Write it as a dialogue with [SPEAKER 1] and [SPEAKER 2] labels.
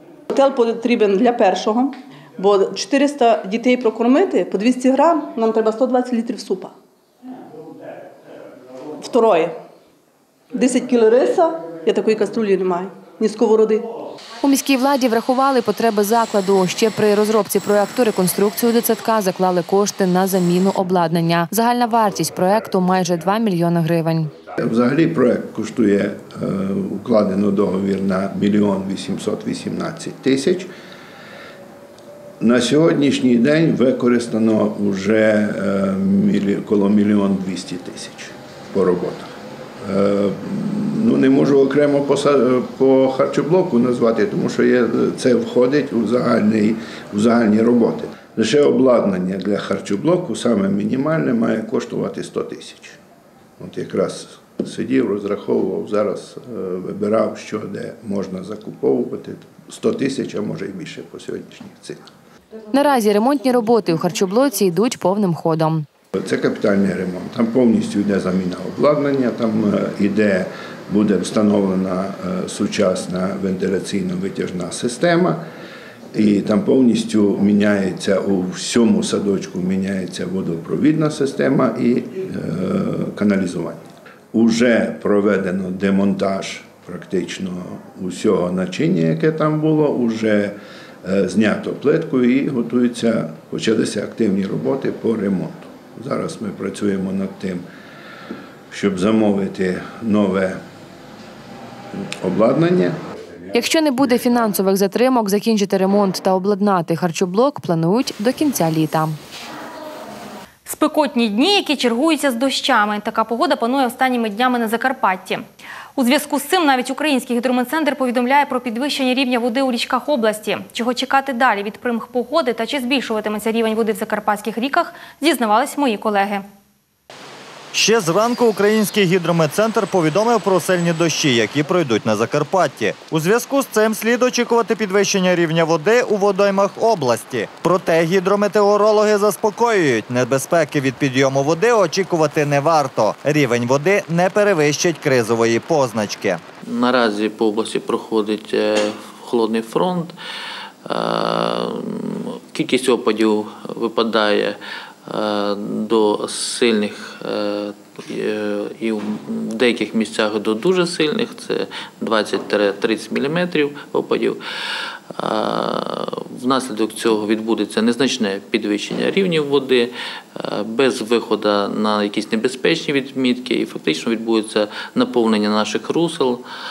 [SPEAKER 1] Котел потрібен для першого, бо 400 дітей прокормити по 200 грам, нам треба 120 літрів супа. Второе. 10 кіло риса, я такої каструлі не маю, ні сковороди.
[SPEAKER 2] У міській владі врахували потреби закладу. Ще при розробці проекту реконструкцію дитсадка заклали кошти на заміну обладнання. Загальна вартість проекту майже 2 мільйони гривень.
[SPEAKER 3] Взагалі проект коштує е, укладено договір на мільйон 818 тисяч. На сьогоднішній день використано вже е, коло мільйон 200 тисяч по роботах. Е, Ну, не можу окремо по, по харчоблоку назвати, тому що є, це входить у, загальний, у загальні роботи. Лише обладнання для харчоблоку, саме мінімальне, має коштувати 100 тисяч. От якраз сидів, розраховував, зараз е, вибирав, що де можна закуповувати. 100 тисяч, а може і більше по сьогоднішніх цінах.
[SPEAKER 2] Наразі ремонтні роботи у харчоблоці йдуть повним ходом.
[SPEAKER 3] Це капітальний ремонт. Там повністю йде заміна обладнання, там е, йде буде встановлена е, сучасна вентиляційно-витяжна система. І там повністю міняється у всьому садочку міняється водопровідна система і е, каналізування. Уже проведено демонтаж практично усього начиння, яке там було, уже е, знято плитку і готуються, почалися активні роботи по ремонту. Зараз ми працюємо над тим, щоб замовити нове обладнання.
[SPEAKER 2] Якщо не буде фінансових затримок, закінчити ремонт та обладнати харчоблок планують до кінця літа.
[SPEAKER 4] Спекотні дні, які чергуються з дощами. Така погода панує останніми днями на Закарпатті. У зв'язку з цим навіть Український гідрометцентр повідомляє про підвищення рівня води у річках області. Чого чекати далі від примх погоди та чи збільшуватиметься рівень води в закарпатських ріках, дізнавались мої колеги.
[SPEAKER 5] Ще зранку Український гідрометцентр повідомив про сильні дощі, які пройдуть на Закарпатті. У зв'язку з цим слід очікувати підвищення рівня води у водоймах області. Проте гідрометеорологи заспокоюють, небезпеки від підйому води очікувати не варто. Рівень води не перевищить кризової позначки.
[SPEAKER 6] Наразі по області проходить е, холодний фронт. Е, Кількість опадів випадає до сильних е, е, і в деяких місцях до дуже сильних, це 20-30 мм опадів. Е, Внаслідок цього відбудеться незначне підвищення рівнів води е, без виходу на якісь небезпечні відмітки, і фактично відбудеться наповнення наших русел